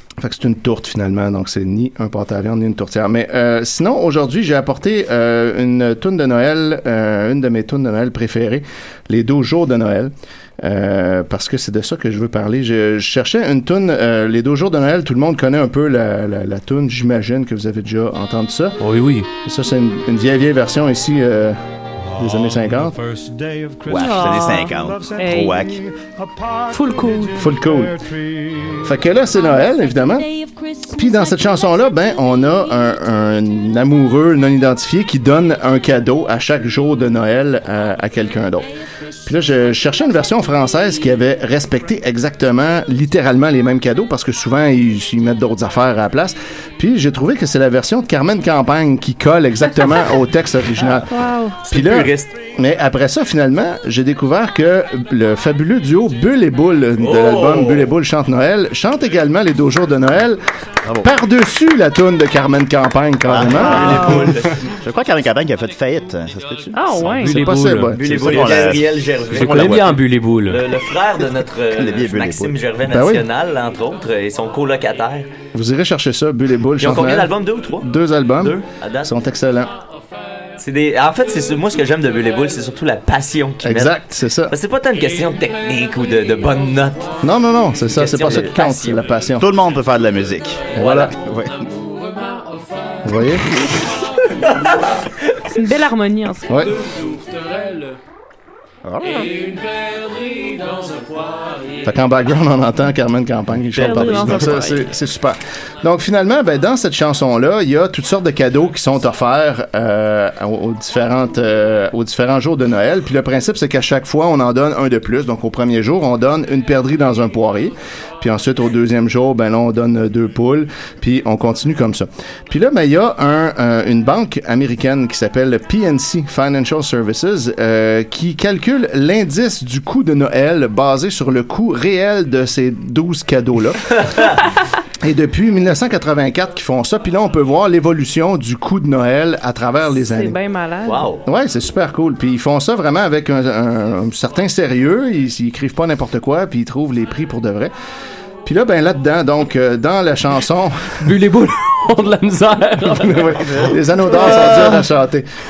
Fait que c'est une tourte finalement, donc c'est ni un porte à viande ni une tourtière. Mais euh, sinon, aujourd'hui, j'ai apporté euh, une toune de Noël, euh, une de mes tounes de Noël préférées, les 12 jours de Noël. euh, parce que c'est de ça que je veux parler. Je, je cherchais une toune, euh, les 12 jours de Noël, tout le monde connaît un peu la, la, la toune, j'imagine que vous avez déjà entendu ça. Oh Oui, oui. Ça, c'est une, une vieille, vieille version ici euh, des Ah, années Wack, 50. c'est les 50. Trop wack. Ah. Full cool. Full cool. Fait que là, c'est Noël, évidemment. Puis dans cette chanson-là, ben, on a un, un amoureux non identifié qui donne un cadeau à chaque jour de Noël à, à quelqu'un d'autre. Puis là, je cherchais une version française qui avait respecté exactement, littéralement les mêmes cadeaux parce que souvent, ils, ils mettent d'autres affaires à la place. Puis j'ai trouvé que c'est la version de Carmen Campagne qui colle exactement au texte original. Puis là, mais après ça, finalement, j'ai découvert que le fabuleux duo Bulle et Boule de Oh! l'album Bulle et Boule chante Noël chante également les deux jours de Noël par-dessus la toune de Carmen Campagne, Ah, carrément. Ah, Je crois qu'il y a un cabane qui a fait faillite. Ça se peut-tu? Ah ouais. C'est pas ça, ouais. Bulle et C'est Boule, ça qu'on la- Gabriel Gervais. Je connais bien Bulle et Boule. Le, le frère de notre euh, connais bien Bulle et Maxime Boule. Gervais Ben oui. National, entre autres, et son colocataire. Vous irez chercher ça, Bulle et Boule Ils ont chante combien Noël. d'albums, deux ou trois? Deux albums. Deux, à date. Ils sont excellents. C'est des... En fait, c'est ce- moi ce que j'aime de Bullyball, c'est surtout la passion qu'ils mettent. Exact, c'est ça. Parce que C'est pas tant une question de technique ou de, de bonne note. Non, non, non, c'est ça, c'est Question pas ça de qui compte, c'est la passion. Tout le monde peut faire de la musique. Voilà. Ouais. Vous voyez? C'est une belle harmonie en ce moment. Ouais. Ah, Fait qu'en background, on entend Carmen Campagne qui chante Perdu par-dessus. hein, dans Donc un ça, c'est- appareil. C'est super. Donc finalement, ben, dans cette chanson-là, il y a toutes sortes de cadeaux qui sont offerts euh, aux, aux différentes, euh, aux différents jours de Noël. Puis le principe, c'est qu'à chaque fois, on en donne un de plus. Donc au premier jour, on donne une perdrix dans un poirier. Puis ensuite, au deuxième jour, ben là, on donne euh, deux poules. Puis on continue comme ça. Puis là, ben, il y a un, euh, une banque américaine qui s'appelle PNC, Financial Services, euh, qui calcule l'indice du coût de Noël basé sur le coût réel de ces 12 cadeaux-là. Et depuis 1984 qu'ils font ça, puis là on peut voir l'évolution du coût de Noël à travers les C'est années. bien malade. Ouais, c'est super cool. Puis ils font ça vraiment avec un, un- un certain sérieux. Ils, ils écrivent pas n'importe quoi, puis ils trouvent les prix pour de vrai. Puis là, ben là-dedans, donc euh, dans la chanson, Bulle et boule ont de la misère. les anneaux d'or sont durs à chanter.